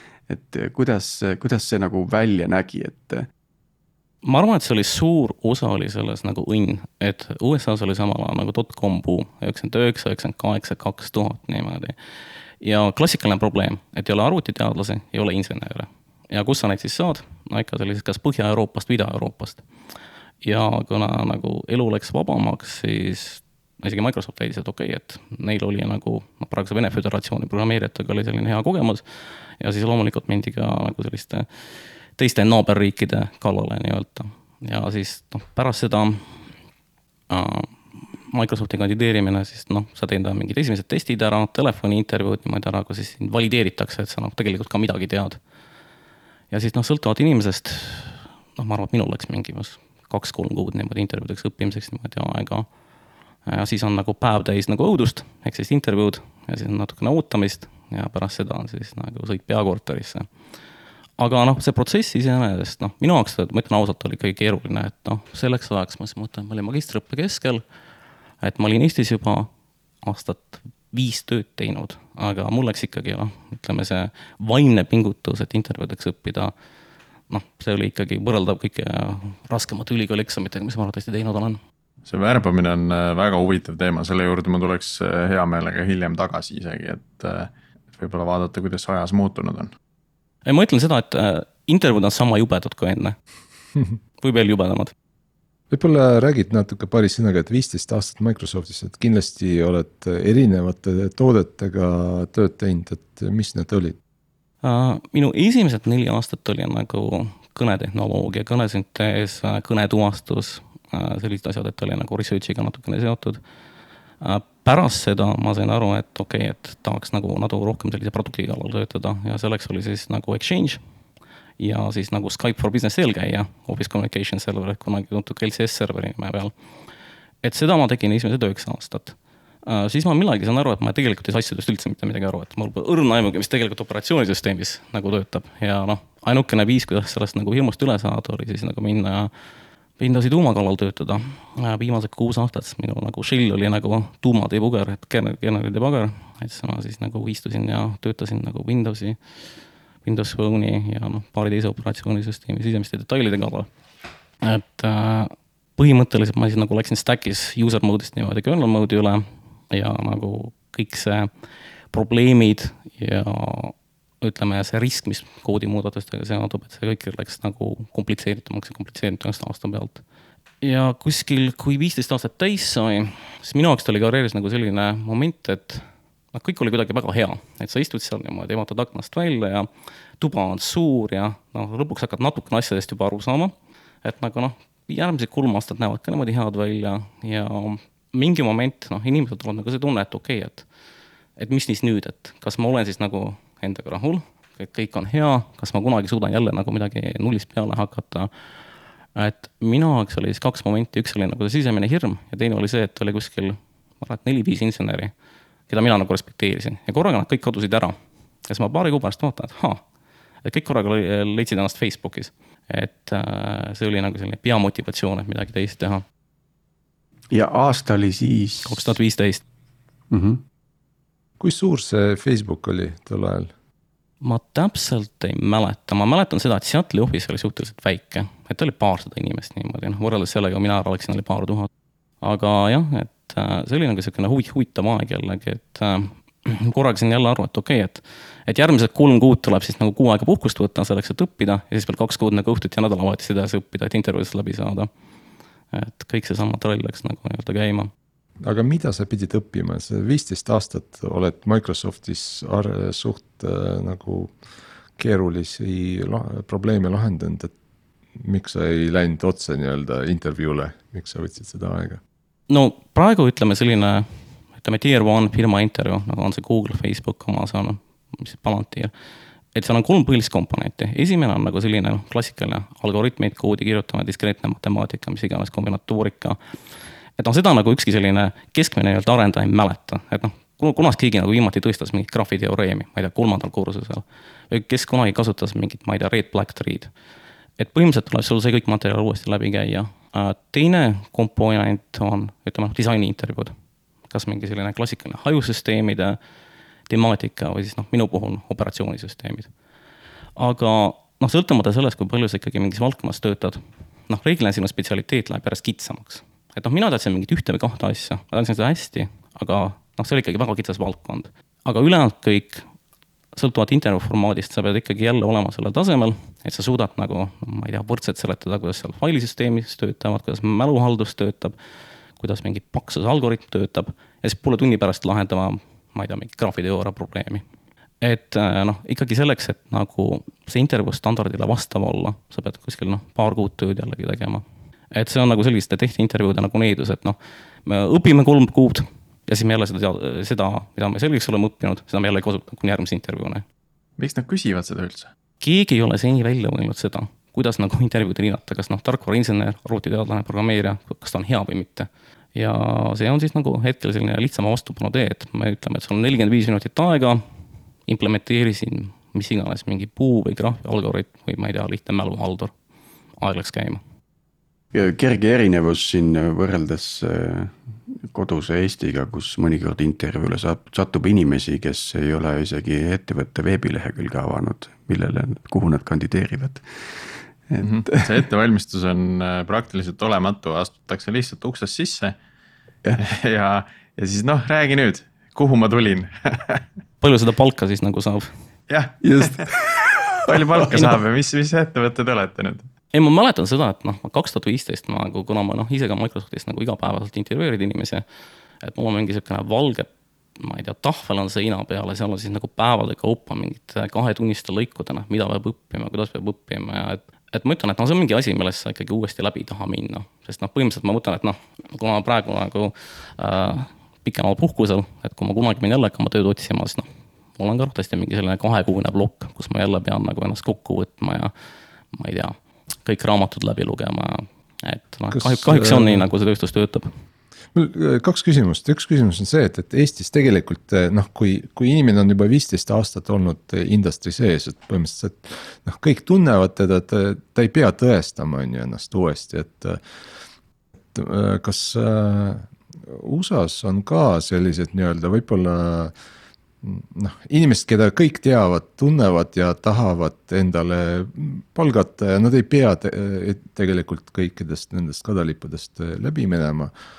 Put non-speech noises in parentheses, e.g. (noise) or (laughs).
et kuidas, kuidas see nagu välja nägi, et ma arvan, et see oli suur osa oli selles nagu õnn, et USA-s oli samal ajal nagu dotcom buum, üheksakümmend üheksa, üheksakümmend kaheksa, kaks tuhat niimoodi. ja klassikaline probleem, et ei ole arvutiteadlasi, ei ole insenere. ja kus sa neid siis saad? no ikka sellisest kas Põhja-Euroopast või Ida-Euroopast. ja kuna nagu elu läks vabamaks, siis isegi Microsoft leidis, et okei okay,, et neil oli nagu noh, praeguse Vene Föderatsiooni programmeerijatega oli selline hea kogemus. ja siis loomulikult mindi ka nagu selliste äh, teiste naaberriikide kallale nii-öelda. ja siis noh, pärast seda äh, Microsofti kandideerimine, siis noh, sa teed mingid esimesed testid ära, telefoniintervjuud niimoodi ära, kus siis sind valideeritakse, et sa noh, tegelikult ka midagi tead. ja siis noh, sõltuvalt inimesest, noh, ma arvan, et minul läks mingi kaks-kolm kuud niimoodi intervjuudeks õppimiseks niimoodi aega. ja siis on nagu päev täis nagu õudust, ehk siis intervjuud ja siis on natukene ootamist ja pärast seda on siis nagu sõit peakorterisse aga noh, see protsess iseenesest noh, minu jaoks, ma ütlen ausalt, oli ikkagi keeruline, et noh, selleks ajaks ma siis mõtlen, ma olin magistriõppe keskel. et ma olin Eestis juba aastat viis tööd teinud, aga mul läks ikkagi noh, ütleme see vaimne pingutus, et intervjuudeks õppida. noh, see oli ikkagi võrreldav kõige raskemate ülikooli eksamitega, mis ma arvatavasti teinud olen see värbamine on äh, väga huvitav teema, selle juurde ma tuleks äh, hea meelega hiljem tagasi isegi, et, äh, võib-olla vaadata, kuidas ajas muutunud on. Ma ütlen seda, et intervjuud on sama jubedad kui enne (laughs) või veel jubedamad. võib-olla räägid natuke paari sõnaga, et viisteist aastat Microsoftis, et kindlasti oled erinevate toodetega tööd teinud, et mis need olid? minu esimesed neli aastat oli nagu kõnetehnoloogia, kõnesüntees, kõnetuvastus, Äh, sellised asjad, et oli nagu research'iga natukene seotud. Äh, pärast seda ma sain aru, et okei okay,, et tahaks nagu natuke rohkem sellise produkti kallal töötada ja selleks oli siis nagu Exchange. ja siis nagu Skype for Business eelkäija, Office Communication Server kunagi tuntud LCS serveri nime peal. et seda ma tegin esimesed üheksa aastat Uh, siis ma millalgi saan aru, et ma tegelikult ei saa asjadest üldse mitte midagi aru, et mul pole õrna aimugi, mis tegelikult operatsioonisüsteemis nagu töötab ja noh, ainukene viis, kuidas sellest nagu hirmust üle saada, oli siis nagu minna Windowsi tuuma kallal töötada. viimased kuus aastat minu nagu shell oli nagu tuumateepuger, et kerneli teepuger. et siis ma siis nagu istusin ja töötasin nagu Windowsi, Windows Phone'i ja noh, paari teise operatsioonisüsteemi sisemiste detailide kallal. et äh, põhimõtteliselt ma siis nagu läksin stack'is user mode'ist niimoodi kernel mode'i üle ja nagu kõik see probleemid ja ütleme, see risk, mis koodimuudatustega seondub, et see kõik läks nagu komplitseeritumaks ja komplitseeritumaks aasta pealt. ja kuskil, kui viisteist aastat täis sai, siis minu jaoks oli karjääris nagu selline moment, et noh, kõik oli kuidagi väga hea, et sa istud seal niimoodi, vaatad aknast välja ja tuba on suur ja noh, lõpuks hakkad natukene asjadest juba aru saama. et nagu noh, järgmised kolm aastat näevad ka niimoodi head välja ja mingi moment noh, inimesel tuleb nagu see tunne, et okei okay,, et et mis siis nüüd, et kas ma olen siis nagu endaga rahul, et kõik on hea, kas ma kunagi suudan jälle nagu midagi nullist peale hakata. et minu jaoks oli siis kaks momenti, üks oli nagu see sisemine hirm ja teine oli see, et oli kuskil, ma arvan, et neli-viis inseneri, keda mina nagu respekteerisin ja korraga nad kõik kadusid ära. ja siis ma paari kuu pärast vaatan, et ahaa, et kõik korraga leidsid ennast Facebookis. et äh, see oli nagu selline peamotivatsioon, et midagi teist teha. ja aasta oli siis? kaks tuhat viisteist. Kui suur see Facebook oli tol ajal? ma täpselt ei mäleta, ma mäletan seda, et Seattle'i office oli suhteliselt väike, et oli paarsada inimest niimoodi, noh võrreldes sellega, mina ära läksin, oli paar tuhat. aga jah, et äh, see oli nagu sihukene huvi, huvitav aeg jällegi, et äh, korraga sain jälle aru, et okei okay,, et. et järgmised kolm kuud tuleb siis nagu kuu aega puhkust võtta selleks, et õppida ja siis veel kaks kuud nagu õhtuti ja nädalavahetusi edasi õppida, et intervjuudest läbi saada. et kõik seesama trall läks nagu nii-öelda käima aga mida sa pidid õppima, sa viisteist aastat oled Microsoftis suht äh, nagu keerulisi probleeme lahendanud, et miks sa ei läinud otse nii-öelda intervjuule, miks sa võtsid seda aega? no praegu ütleme selline, ütleme tier one firma intervjuu, nagu on see Google, Facebook, Amazon, mis see Palantir. et seal on kolm põhilist komponenti, esimene on nagu selline klassikaline algoritmid, koodi kirjutamine, diskreetne matemaatika, mis iganes kombinatoorika et noh, seda nagu ükski selline keskmine nii-öelda arendaja ei mäleta, et noh, kunas keegi nagu viimati tõstas mingit graafiteoreemi, ma ei tea, kolmandal kursusel. või kes kunagi kasutas mingit, ma ei tea, red black tree'd. et põhimõtteliselt tuleb sul see kõik materjal uuesti läbi käia. Äh, teine komponent on, ütleme, disaini intervjuud. kas mingi selline klassikaline hajusüsteemide temaatika või siis noh, minu puhul operatsioonisüsteemid. aga noh, sõltumata sellest, kui palju sa ikkagi mingis valdkonnas töötad, noh, reeglina sinu spetsialiteet läheb järjest kitsamaks et noh, mina teadsin mingit ühte või kahte asja, ma teadsin seda hästi, aga noh, see oli ikkagi väga kitsas valdkond. aga ülejäänud kõik, sõltuvalt intervjuu formaadist, sa pead ikkagi jälle olema sellel tasemel, et sa suudad nagu, ma ei tea, võrdselt seletada, kuidas seal failisüsteemis töötavad, kuidas mäluhaldus töötab, kuidas mingi paksus algoritm töötab ja siis poole tunni pärast lahendama, ma ei tea, mingit graafiteooria probleemi. et äh, noh, ikkagi selleks, et nagu see intervjuu standardile vastav olla, sa pead kuskil noh, paar kuud tööd jällegi tegema et see on nagu selliste tehniintervjuude nagu needus, et noh, me õpime kolm kuud ja siis me jälle seda, seda, mida me selgeks oleme õppinud, seda me jälle ei kasuta kuni järgmise intervjuuni. miks nad küsivad seda üldse? keegi ei ole seni välja mõelnud seda, kuidas nagu intervjuudel hinnata, kas noh, tarkvarainsener, arvutiteadlane, programmeerija, kas ta on hea või mitte. ja see on siis nagu hetkel selline lihtsama vastupanu tee, et me ütleme, et sul on nelikümmend viis minutit aega, implementeerisin mis iganes mingi puu või graafi algoritm või ma ei tea, lihtne mäluhaldur. aeg läks käima kerge erinevus siin võrreldes äh, koduse Eestiga, kus mõnikord intervjuule saab, satub inimesi, kes ei ole isegi ettevõtte veebilehekülge avanud, millele, kuhu nad kandideerivad. et Mhm. see ettevalmistus on äh, praktiliselt olematu, astutakse lihtsalt uksest sisse Jah. (laughs) ja, ja siis noh, räägi nüüd, kuhu ma tulin (laughs) palju seda palka siis nagu saab? jah, just (laughs) palju palka saab ja mis, mis ettevõte te olete nüüd? Ei, ma mäletan seda, et noh, kaks tuhat viisteist ma nagu, kuna ma noh, ise ka Microsoftis nagu igapäevaselt intervjueerid inimesi, et mul on mingi niisugune valge, ma ei tea, tahvel on seina peal ja seal on siis nagu päevade kaupa mingid kahetunniste lõikudena, mida peab õppima, kuidas peab õppima ja et et ma ütlen, et noh, see on mingi asi, millest sa ikkagi uuesti läbi ei taha minna, sest noh, põhimõtteliselt ma mõtlen, et noh, kuna praegu nagu äh, pikemal puhkusel, et kui ma kunagi pean jälle hakkama tööd otsima, siis noh, mul on ka arvatavasti mingi selline kahekuune plokk, kus ma jälle pean nagu ennast kokku võtma ja ma ei tea, kõik raamatud läbi lugema et noh, kahjuks, kahjuks see on nii, äh, nagu see tööstus töötab. mul äh, kaks küsimust, üks küsimus on see, et, et Eestis tegelikult äh, noh, kui, kui inimene on juba viisteist aastat olnud äh, industry sees, et põhimõtteliselt noh, kõik tunnevad teda, ta, ta ei pea tõestama, on ju ennast uuesti, et. et äh, kas äh, USA-s on ka sellised nii-öelda võib-olla noh, inimesed, keda kõik teavad, tunnevad ja tahavad endale palgata ja nad ei pea te tegelikult kõikidest nendest kadalippudest äh, läbi minema